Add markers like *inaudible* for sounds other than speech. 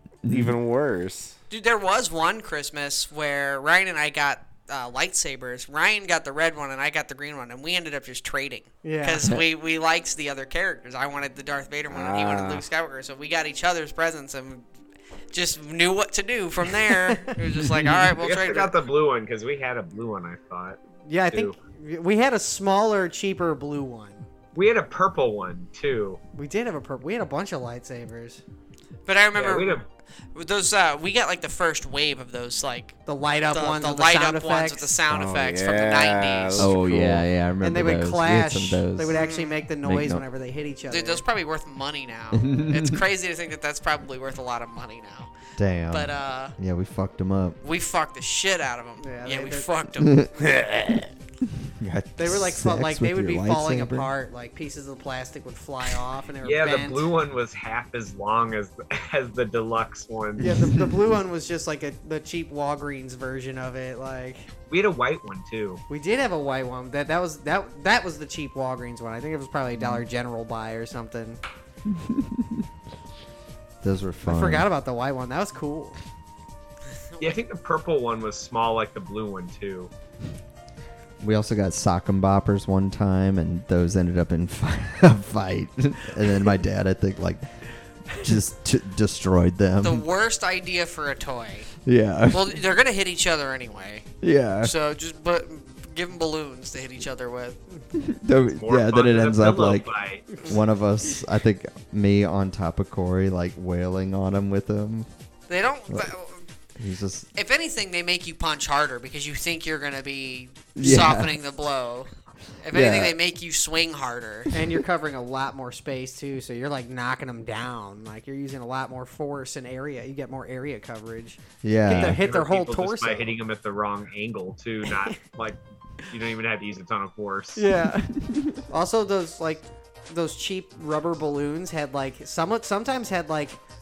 even worse. Dude, there was one Christmas where Ryan and I got uh, lightsabers. Ryan got the red one, and I got the green one, and we ended up just trading. Yeah. *laughs* Because we we liked the other characters. I wanted the Darth Vader one, and he wanted Ah. Luke Skywalker. So we got each other's presents and just knew what to do from there. it was just *laughs* like, all right, I we'll guess I trade. got the blue one because we had a blue one. I thought Yeah, I think we had a smaller, cheaper blue one. we had a purple one too. We did have a purple. We had a bunch of lightsabers. but I Yeah, remember we had a those. Uh, we got like the first wave of those, like The light up the, ones, the with light sound up ones with effects. the sound Oh, effects yeah, from the those- '90s. Oh cool. yeah, yeah. I remember and they would those. We had clash. some of those. They would actually make the noise no- whenever they hit each other. Dude, those probably worth money now. it's crazy to think that that's probably worth a lot of money now. Damn. But uh. yeah, we fucked them up. *laughs* We fucked the shit out of them. Yeah, Yeah, they- we they- fucked them. *laughs* They were like fa- like they would be falling apart. Like pieces of plastic would fly off, and they were Yeah, bent. the blue one was half as long as *laughs* as the deluxe one. Yeah, the, the blue one was just like a the cheap Walgreens version of it. Like We had a white one too. we did have a white one. That that was that that was the cheap Walgreens one. I think it was probably a Dollar Mm. General buy or something. Those were fun. I forgot about the white one. That *laughs* was cool. Yeah, I think the purple one was small like the blue one too. We also got sock and boppers one time, and those ended up in *laughs* fi- a fight. and then my dad, I think, like just t- destroyed them. The worst idea for a toy. yeah, Well, they're gonna hit each other anyway. *laughs* yeah, So just but give them balloons to hit each other with. The- More yeah. fun Then it than a ends up pillow like fight. one of us, I think, me on top of Corey, like wailing on him with him. They don't. He's just If anything, they make you punch harder because you think you're gonna be Yeah. softening the blow. If anything, Yeah. they make you swing harder. And you're covering a lot more space too, so you're like knocking them down. Like you're using a lot more force and area. You get more area coverage. Hit their, yeah. hit their Hurt whole people just torso. by hitting them at the wrong angle too. *laughs* Not like you don't even have to use a ton of force. Yeah. *laughs* also, those like those cheap rubber balloons had like some sometimes had like